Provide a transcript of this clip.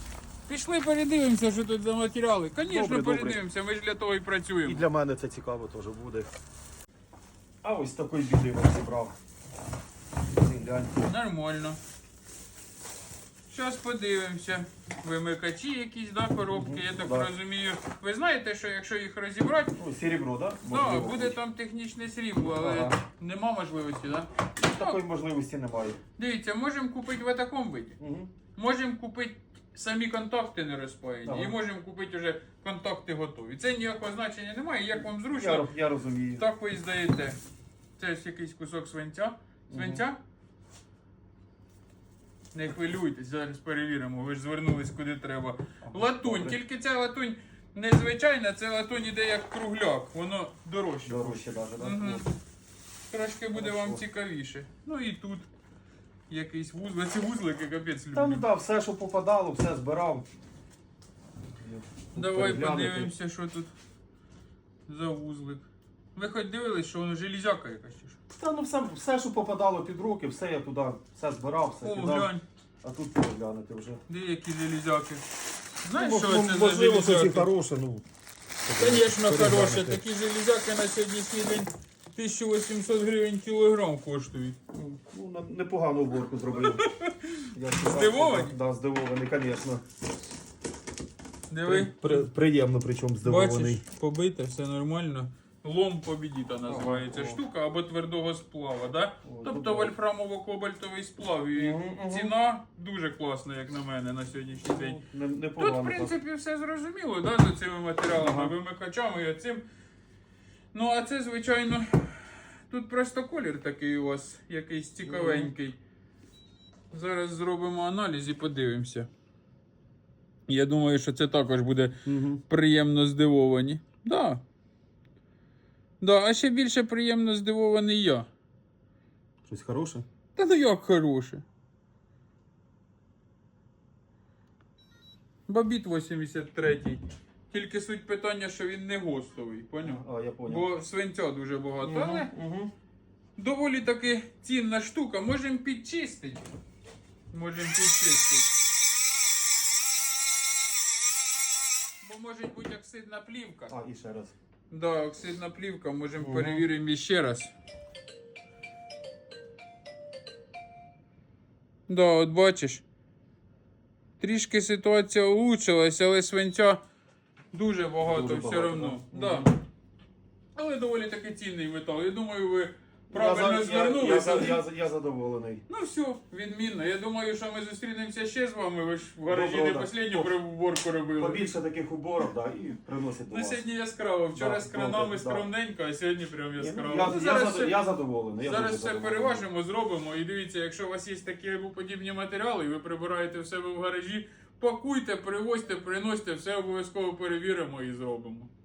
Пішли передивимося, що тут за матеріали. Звісно, Добре, добре. передивимося, ми ж для того і працюємо. І для мене це цікаво теж буде. А ось такий біди вам зібрав. Нормально. Зараз подивимося. Вимикачі якісь, да, коробки, я так Да. розумію. Ви знаєте, що якщо їх розібрати, Ну, серебро, так? да, буде там технічне срібло, але Ага. нема можливості, да? Такої можливості немає. Дивіться, можемо купити в такому виді. Угу. Можемо купити самі контакти не розпаяні, Ага. і можемо купити вже контакти готові. Це ніякого значення немає, як вам зручно. Я, я розумію. Так ви і здаєте. Це ось якийсь кусок свинця. Свинця? Не хвилюйтесь, зараз перевіримо, ви ж звернулись куди треба. Латунь, тільки ця латунь незвичайна, це латунь іде як кругляк, воно дорожче. Дорожче навіть, так? Мгм. Трошки буде вам цікавіше. Ну і тут якийсь вузол. Ці вузлики капець Та ну люблю. так, все, що попадало, все збирав. Давай Переглянути. подивимося, що тут за вузлик. Ви хоч дивились, що воно железяка якась чи що? Та ну все, все, що попадало під руки, все я туди, все збирав, все О, кидав. глянь. А тут переглянути вже. Деякі железяки. Знаєш, Ну, що ну, це за можливо, що ці железяки? хороші, ну. Звісно, хороші. Такі железяки на сьогоднішній день 1800 гривень кілограм коштують. Ну, на- непогану уборку зробив. Я сказав, Здивовані? Так, да, здивований, звісно. Диви, При, приємно, причому здивований. бачиш, побите, все нормально. Лом побідіта називається штука або твердого сплава, да? О, тобто вольфрамово-кобальтовий сплав. І ціна дуже класна, як на мене, на сьогоднішній день. Не, Тут, в принципі, все зрозуміло, да, за цими матеріалами, Ага. вимикачами і оцим. Ну, а це, звичайно, тут просто колір такий у вас, якийсь цікавенький. Зараз зробимо аналіз і подивимося. Я думаю, що це також буде Мгм. приємно здивовані. Да. Да, а ще більше приємно здивований я. Щось хороше? Та ну як хороше. Бабіт 83. Тільки суть питання, що він не гостовий, поняв? А, я понял. Бо свинця дуже багато. Мгм, Але мгм. доволі таки цінна штука. Можемо підчистити. Можемо підчистити. Бо може бути оксидна плівка. А, і ще раз. Да, оксидна плівка, можемо угу. перевіримо ще раз. Да, от бачиш. Трішки ситуація улучшилась, але свинця дуже багато Дуже все одно. да? Але доволі таки цінний метал. Я думаю, ви правильно я, за- я, я, звернулися. я, я задоволений. Ну все, відмінно. Я думаю, що ми зустрінемося ще з вами. Ви ж в гаражі Добре, не да. останню приборку робили. Побільше таких уборок, да, і приносить до Ну вас. сьогодні яскраво. Вчора Да, з кранами добре, да. скромненько, а сьогодні прям Ні, яскраво. Я, Ну, я, зараз зад- все, я задоволений. Я зараз дуже все задоволений. переважимо, зробимо. І дивіться, якщо у вас є такі або подібні матеріали, і ви прибираєте в себе в гаражі, пакуйте, привозьте, приносьте, все обов'язково перевіримо і зробимо.